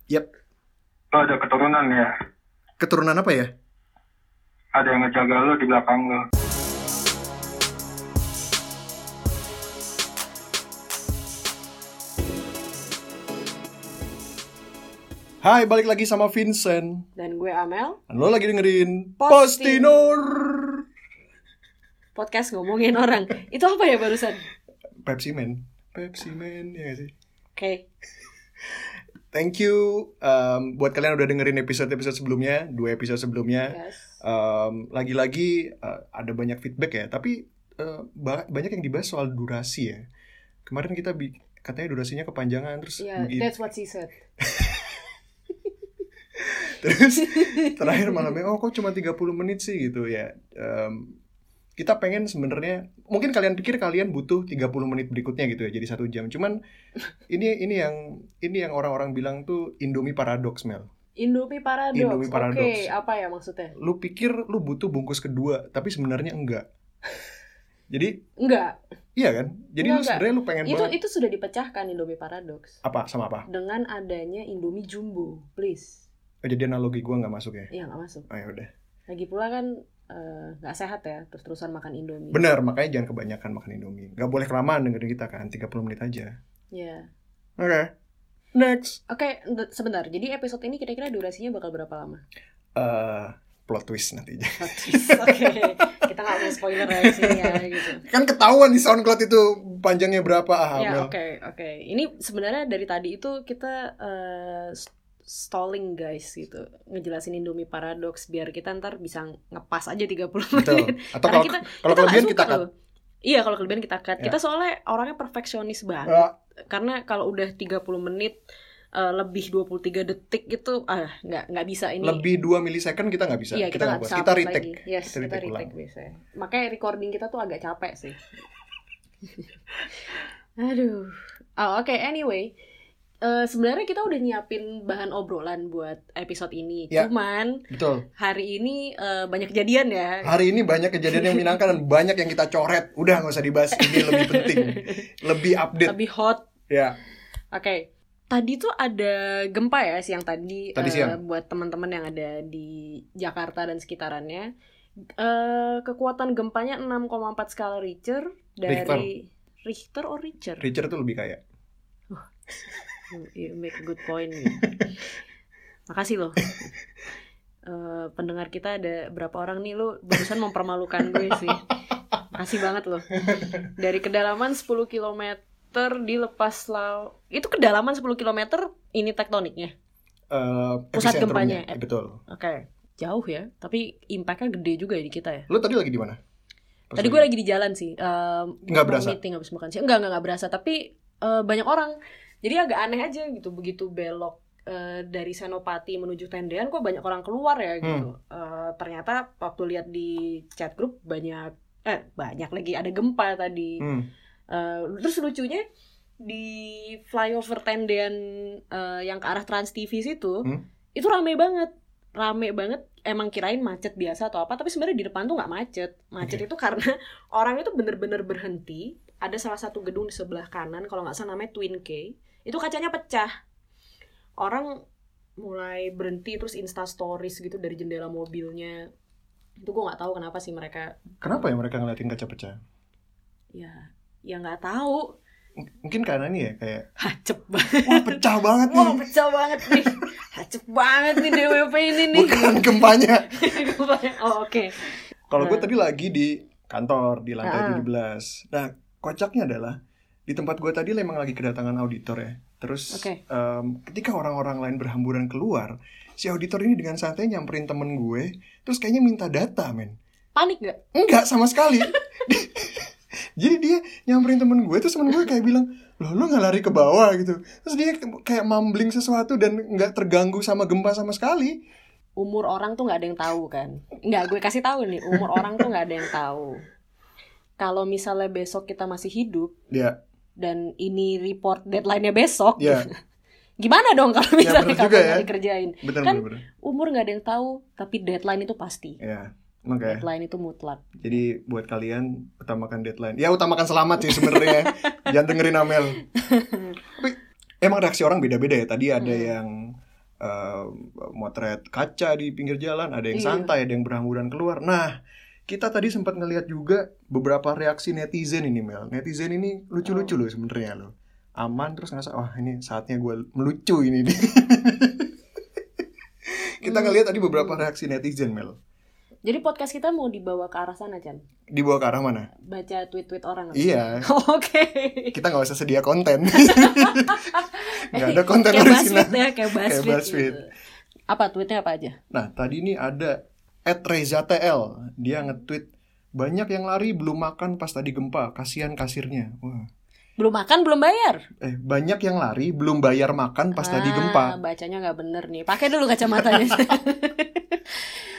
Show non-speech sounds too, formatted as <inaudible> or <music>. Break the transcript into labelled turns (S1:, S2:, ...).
S1: Yap.
S2: lo ada keturunan ya?
S1: Keturunan apa ya?
S2: Ada yang ngejaga lo di belakang lo.
S1: Hai, balik lagi sama Vincent.
S3: dan gue Amel
S1: Dan Lo lagi dengerin
S3: Postin-
S1: Postinor.
S3: podcast ngomongin orang itu apa ya barusan
S1: Pepsi Man. Pepsi Man, ya nggak sih?
S3: oke
S1: Thank you um, buat kalian yang udah dengerin episode-episode sebelumnya, dua episode sebelumnya.
S3: yes
S1: Um, Lagi-lagi uh, ada banyak feedback ya, tapi uh, ba- banyak yang dibahas soal durasi ya. Kemarin kita bi- katanya durasinya kepanjangan terus
S3: yeah
S1: bi-
S3: Ya, that's what she said <laughs>
S1: terus terakhir malamnya oh kok cuma 30 menit sih gitu ya Em, kita pengen sebenarnya mungkin kalian pikir kalian butuh 30 menit berikutnya gitu ya jadi satu jam cuman ini ini yang ini yang orang-orang bilang tuh Indomie paradox Mel
S3: Indomie paradox
S1: Indomie
S3: oke
S1: paradox.
S3: apa ya maksudnya
S1: lu pikir lu butuh bungkus kedua tapi sebenarnya enggak jadi
S3: enggak
S1: iya kan jadi
S3: Enggak,
S1: lu
S3: enggak.
S1: sebenarnya lu pengen
S3: itu
S1: banget
S3: itu sudah dipecahkan Indomie paradox
S1: apa sama apa
S3: dengan adanya Indomie jumbo please
S1: Oh, jadi analogi gua nggak masuk ya
S3: ya nggak masuk
S1: oh, ya udah
S3: lagi pula kan eh, nggak sehat ya terus terusan makan Indomie
S1: benar makanya jangan kebanyakan makan Indomie nggak boleh kelamaan dengerin kita kan 30 menit aja
S3: ya
S1: oke next
S3: oke d- sebentar jadi episode ini kira-kira durasinya bakal berapa
S1: <laughs>
S3: lama
S1: eh plot twist nantinya. <laughs>
S3: oke kita nggak mau spoiler ya di sini ya gitu
S1: Kan ketahuan di SoundCloud itu panjangnya berapa ah.
S3: Ya
S1: Amel.
S3: <laughs> oke oke. Ini sebenarnya dari tadi itu kita eh, st- stalling guys gitu, ngejelasin Indomie paradox biar kita ntar bisa ngepas aja 30
S1: Betul.
S3: menit.
S1: Atau kalau
S3: kita
S1: kalau
S3: nggak
S1: kelebihan
S3: suka
S1: kita kan, cut.
S3: loh. Iya, kalau kelebihan kita cut.
S1: Ya.
S3: Kita soalnya orangnya perfeksionis banget.
S1: Eh,
S3: Karena kalau udah 30 menit eh, lebih 23 detik itu ah nggak nggak bisa ini.
S1: lebih 2 millisecond kita nggak bisa.
S3: Iya, kita nggak
S1: buat.
S3: bisa
S1: Kita
S3: upload
S1: retake.
S3: lagi. Yes,
S1: Kita
S3: kita,
S1: retake ulang.
S3: retake biasanya. Makanya recording kita tuh agak capek
S1: <laughs>
S3: sih. Aduh. Oh, oke, anyway. Eh, sebenarnya kita udah nyiapin bahan obrolan buat episode ini.
S1: Ya.
S3: Cuman
S1: Betul.
S3: hari ini eh, banyak kejadian ya.
S1: Hari ini banyak kejadian yang menyenangkan dan banyak yang kita coret. Udah nggak usah dibahas. Ini
S3: <laughs>
S1: lebih penting. lebih update.
S3: Lebih hot.
S1: Ya.
S3: Oke. Tadi tuh ada gempa ya siang tadi,
S1: Tadi
S3: eh,
S1: siang.
S3: buat teman-teman yang ada di Jakarta dan sekitarannya. Eh, kekuatan gempanya 6,4 skala Richter dari Richter, or Richter?
S1: Richard tuh lebih kaya.
S3: You- You make a good point. <laughs> Makasih loh. Eh, pendengar kita ada berapa orang nih lo barusan mempermalukan gue sih. Makasih banget loh. Dari kedalaman 10 km dilepas laut. Itu kedalaman 10 km ini tektoniknya.
S1: Eh,
S3: Pusat
S1: epicentrumnya.
S3: gempanya. ya.
S1: Betul.
S3: Oke. Jauh ya, tapi impactnya gede juga ya di kita ya.
S1: Lu tadi lagi di mana? Pas
S3: Tadi gue lagi di jalan sih. eh,
S1: Nggak
S3: mau
S1: berasa?
S3: Meeting habis makan siang. Enggak, enggak, enggak berasa. Tapi eh, banyak orang. Jadi agak aneh aja gitu. Begitu belok eh, dari Senopati menuju Tendean, kok banyak orang keluar ya
S1: Hmm.
S3: gitu. Eh, ternyata waktu lihat di chat grup banyak, eh banyak lagi. Ada gempa tadi.
S1: Hmm.
S3: Eh, terus lucunya di flyover Tendean eh, yang ke arah Trans TV situ,
S1: Hmm.
S3: itu rame banget, rame banget. Emang kirain macet biasa atau apa, tapi sebenarnya di depan tuh nggak macet. Macet itu karena <laughs> orang itu bener-bener berhenti. Ada salah satu gedung di sebelah kanan, kalau nggak salah namanya Twin K, itu kacanya pecah. Orang mulai berhenti terus insta stories gitu dari jendela mobilnya. Itu gue nggak tahu kenapa sih mereka.
S1: Kenapa ya mereka ngeliatin kaca pecah?
S3: Ya, ya nggak tahu. <laughs>
S1: M- Mungkin karena ini ya kayak
S3: Hacep banget.
S1: wah pecah banget nih.
S3: Wah pecah banget nih Hacep banget nih DWP ini nih
S1: Bukan gempanya.
S3: Oh oke
S1: Kalau gue
S3: Nah.
S1: tadi lagi di kantor di lantai
S3: Ah.
S1: 17. Nah, kocaknya adalah di tempat gue tadi memang lagi kedatangan auditor ya. Terus
S3: Oke.
S1: em, ketika orang-orang lain berhamburan keluar, si auditor ini dengan santai nyamperin temen gue, terus kayaknya minta data, men.
S3: Panik gak?
S1: Enggak sama sekali. <laughs> Jadi dia nyamperin temen gue, terus temen gue kayak bilang, loh lu nggak lari ke bawah gitu. Terus dia kayak mumbling sesuatu dan nggak terganggu sama gempa sama sekali.
S3: Umur orang tuh nggak ada yang tahu kan Nggak gue kasih tahu nih Umur orang tuh nggak ada yang tahu Kalau misalnya besok kita masih hidup
S1: Ya,
S3: Dan ini report deadline-nya besok
S1: ya,
S3: Gimana dong kalau
S1: Ya, bener
S3: misalnya kapan
S1: juga
S3: nggak
S1: ya.
S3: dikerjain
S1: bener
S3: Kan-
S1: bener bener.
S3: Umur nggak ada yang tahu Tapi deadline itu pasti
S1: Ya, oke.
S3: Deadline itu mutlak
S1: Jadi buat kalian
S3: <laughs>
S1: utamakan deadline. Ya utamakan selamat sih sebenarnya. Jangan dengerin Amel. Tapi emang reaksi orang beda-beda ya tadi ada
S3: Hmm.
S1: yang eh, motret kaca di pinggir jalan ada yang
S3: Iya.
S1: santai ada yang berhamburan keluar nah kita tadi sempat ngelihat juga beberapa reaksi netizen ini Mel netizen ini lucu-lucu
S3: Oh.
S1: loh sebenarnya loh aman terus ngerasa wah ini saatnya gue melucu ini
S3: <laughs>
S1: kita
S3: Hmm.
S1: ngelihat tadi beberapa reaksi netizen Mel
S3: Jadi podcast kita mau dibawa ke arah sana, Chan.
S1: dibawa ke arah mana
S3: Baca tweet-tweet orang.
S1: iya
S3: <laughs> Oke.
S1: kita nggak usah sedia konten nggak ada konten
S3: kayak
S1: original
S3: BuzzFeed ya, kayak BuzzFeed.
S1: BuzzFeed.
S3: gitu. Apa tweetnya apa aja?
S1: Nah, tadi ini ada at @rezatl. Dia nge-tweet banyak yang lari belum makan pas tadi gempa, kasihan kasirnya. Wah.
S3: Belum makan, belum bayar.
S1: Eh, banyak yang lari belum bayar makan pas tadi
S3: Ah,
S1: gempa.
S3: Bacanya nggak bener nih. Pakai dulu
S1: <laughs>
S3: kacamatanya.